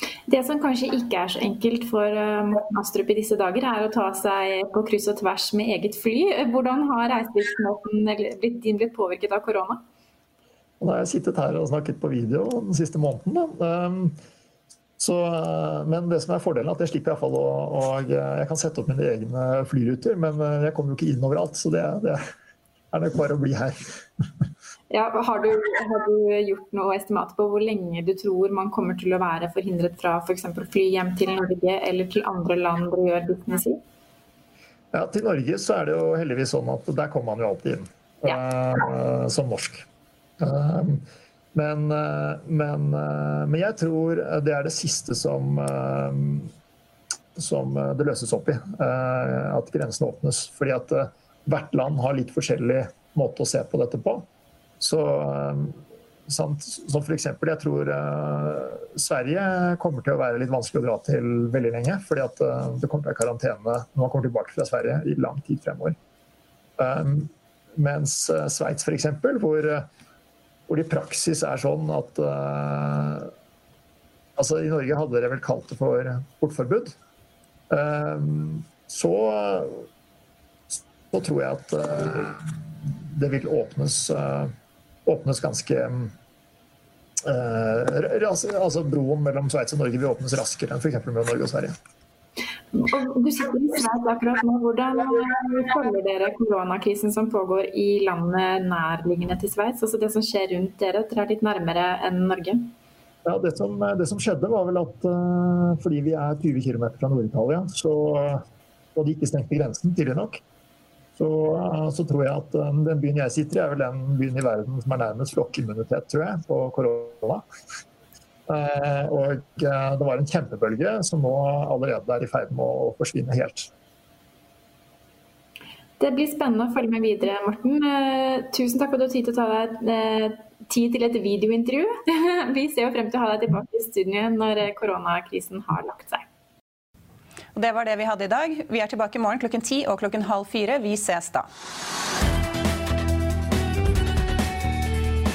Det som kanskje ikke er så enkelt for eh, Morten Astrup i disse dager, er å ta seg på kryss og tvers med eget fly. Hvordan har reisevirksomheten din blitt påvirket av korona? Nå har jeg sittet her og snakket på video den siste måneden. Um, så, eh, men det som er fordelen er at jeg slipper iallfall å og Jeg kan sette opp mine egne flyruter, men eh, jeg kommer jo ikke inn overalt. Så det, det er nok bare å bli her. Ja, har, du, har, du, gjort noe estimat på hvor lenge du tror man kommer til å være forhindret fra f.eks. For fly hjem til Norge eller til andre land dere gjør business i? Ja, Til Norge så er det jo heldigvis sånn at der kommer man jo alltid inn ja. uh, som norsk. Uh, men, uh, men, men, jeg tror det er det siste som, som det løses opp i. At grensene åpnes. Fordi at hvert land har litt forskjellig måte å se på dette på. Så, som f.eks. jeg tror Sverige kommer til å være litt vanskelig å dra til veldig lenge. Fordi at det kommer til å være karantene når man kommer tilbake fra Sverige i lang tid fremover. Mens Sveits f.eks., hvor hvor det i praksis er sånn at uh, altså I Norge hadde dere vel kalt det for portforbud. Um, så, så, tror jeg at uh, det vil åpnes, uh, åpnes ganske altså Broen mellom Sveits og Norge vil åpnes raskere enn f.eks. mellom Norge og Sverige. Du sitter i Sveits akkurat nå. Hvordan følger dere koronakrisen som pågår i landet nærliggende til Sveits? Altså det som skjer rundt dere, dere er litt nærmere enn Norge? Ja, det som, det som skjedde var vel at fordi vi er 20 km fra Nord-Italia, så var de ikke stengte grensen tidlig nok, så, uh, så, tror jeg at uh, den byen jeg sitter i, er vel den byen i verden som er nærmest flokkimmunitet, tror jeg, på korona. Eh, og eh, det var en kjempebølge som nå allerede er i ferd med å forsvinne helt. Det blir spennende å følge med videre, Morten. Eh, tusen takk for at du har tid til å ta deg tid til et videointervju. Vi ser jo frem til å ha deg tilbake i studiet når koronakrisen har lagt seg. Det var det vi hadde i dag. Vi er tilbake i morgen klokken ti og klokken halv fire. Vi ses da.